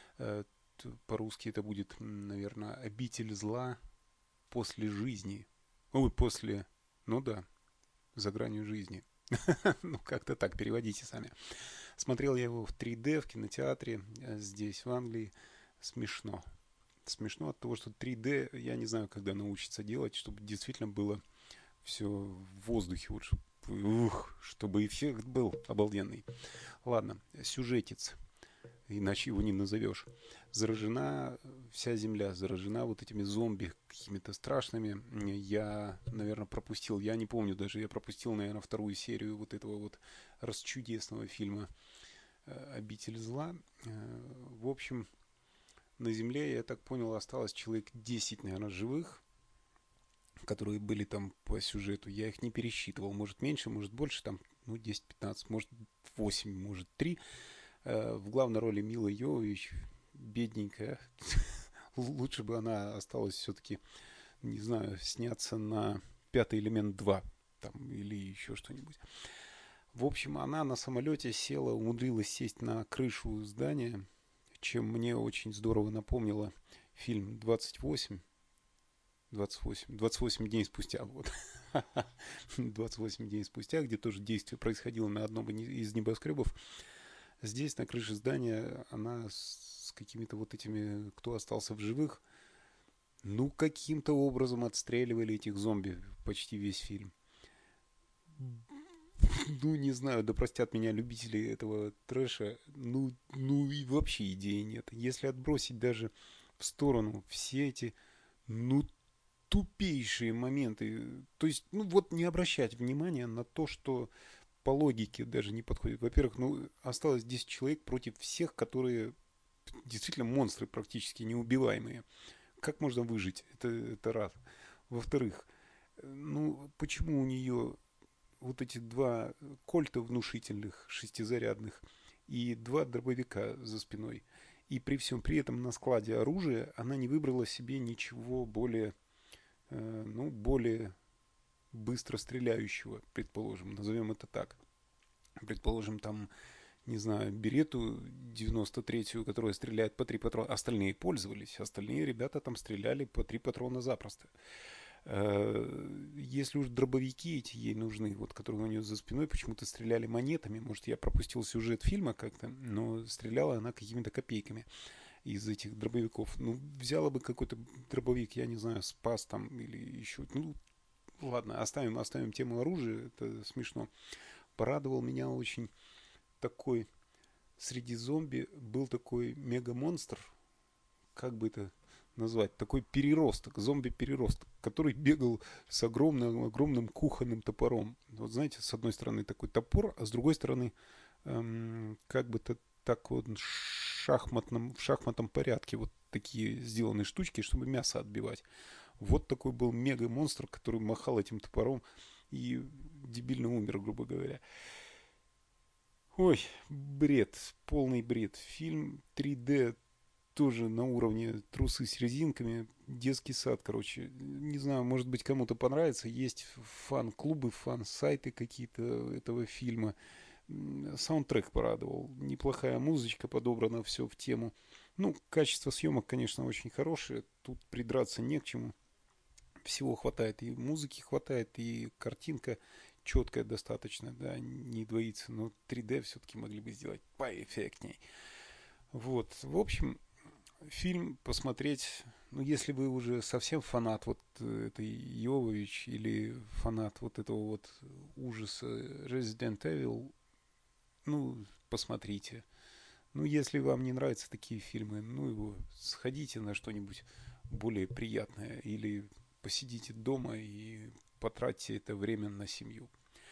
Э, по-русски это будет, наверное, «Обитель зла после жизни». Ой, после... Ну да, за гранью жизни. ну, как-то так, переводите сами. Смотрел я его в 3D в кинотеатре э, здесь, в Англии. Смешно смешно от того, что 3D, я не знаю, когда научится делать, чтобы действительно было все в воздухе, вот, чтобы, ух, чтобы эффект был обалденный. Ладно, сюжетец, иначе его не назовешь. Заражена вся земля, заражена вот этими зомби какими-то страшными. Я, наверное, пропустил, я не помню даже, я пропустил, наверное, вторую серию вот этого вот расчудесного фильма «Обитель зла». Э, в общем, на Земле, я так понял, осталось человек 10, наверное, живых, которые были там по сюжету. Я их не пересчитывал. Может меньше, может больше, там, ну, 10-15, может 8, может 3. Э, в главной роли Мила Йовович, бедненькая. Лучше бы она осталась все-таки, не знаю, сняться на «Пятый элемент 2» там, или еще что-нибудь. В общем, она на самолете села, умудрилась сесть на крышу здания – чем мне очень здорово напомнило фильм 28. 28, 28 дней спустя, вот. 28 дней спустя, где тоже действие происходило на одном из небоскребов. Здесь, на крыше здания, она с какими-то вот этими, кто остался в живых, ну, каким-то образом отстреливали этих зомби почти весь фильм ну, не знаю, да простят меня любители этого трэша, ну, ну и вообще идеи нет. Если отбросить даже в сторону все эти, ну, тупейшие моменты, то есть, ну, вот не обращать внимания на то, что по логике даже не подходит. Во-первых, ну, осталось 10 человек против всех, которые действительно монстры практически неубиваемые. Как можно выжить? Это, это раз. Во-вторых, ну, почему у нее вот эти два кольта внушительных, шестизарядных, и два дробовика за спиной. И при всем при этом на складе оружия она не выбрала себе ничего более, э, ну, более быстро стреляющего, предположим, назовем это так. Предположим, там, не знаю, берету 93-ю, которая стреляет по три патрона. Остальные пользовались, остальные ребята там стреляли по три патрона запросто. Э, если уж дробовики эти ей нужны, вот которые у нее за спиной почему-то стреляли монетами, может, я пропустил сюжет фильма как-то, но стреляла она какими-то копейками из этих дробовиков. Ну, взяла бы какой-то дробовик, я не знаю, спас там или еще. Ну, ладно, оставим, оставим тему оружия, это смешно. Порадовал меня очень такой среди зомби был такой мега-монстр, как бы это назвать, такой переросток, зомби-переросток, который бегал с огромным, огромным кухонным топором. Вот знаете, с одной стороны такой топор, а с другой стороны эм, как бы-то так вот шахматном, в шахматном порядке вот такие сделанные штучки, чтобы мясо отбивать. Вот такой был мега-монстр, который махал этим топором и дебильно умер, грубо говоря. Ой, бред, полный бред. Фильм 3D тоже на уровне трусы с резинками, детский сад, короче. Не знаю, может быть, кому-то понравится. Есть фан-клубы, фан-сайты какие-то этого фильма. Саундтрек порадовал. Неплохая музычка подобрана, все в тему. Ну, качество съемок, конечно, очень хорошее. Тут придраться не к чему. Всего хватает. И музыки хватает, и картинка четкая достаточно, да, не двоится. Но 3D все-таки могли бы сделать поэффектней. Вот. В общем, фильм посмотреть, ну, если вы уже совсем фанат вот этой Йовович или фанат вот этого вот ужаса Resident Evil, ну, посмотрите. Ну, если вам не нравятся такие фильмы, ну, его сходите на что-нибудь более приятное или посидите дома и потратьте это время на семью.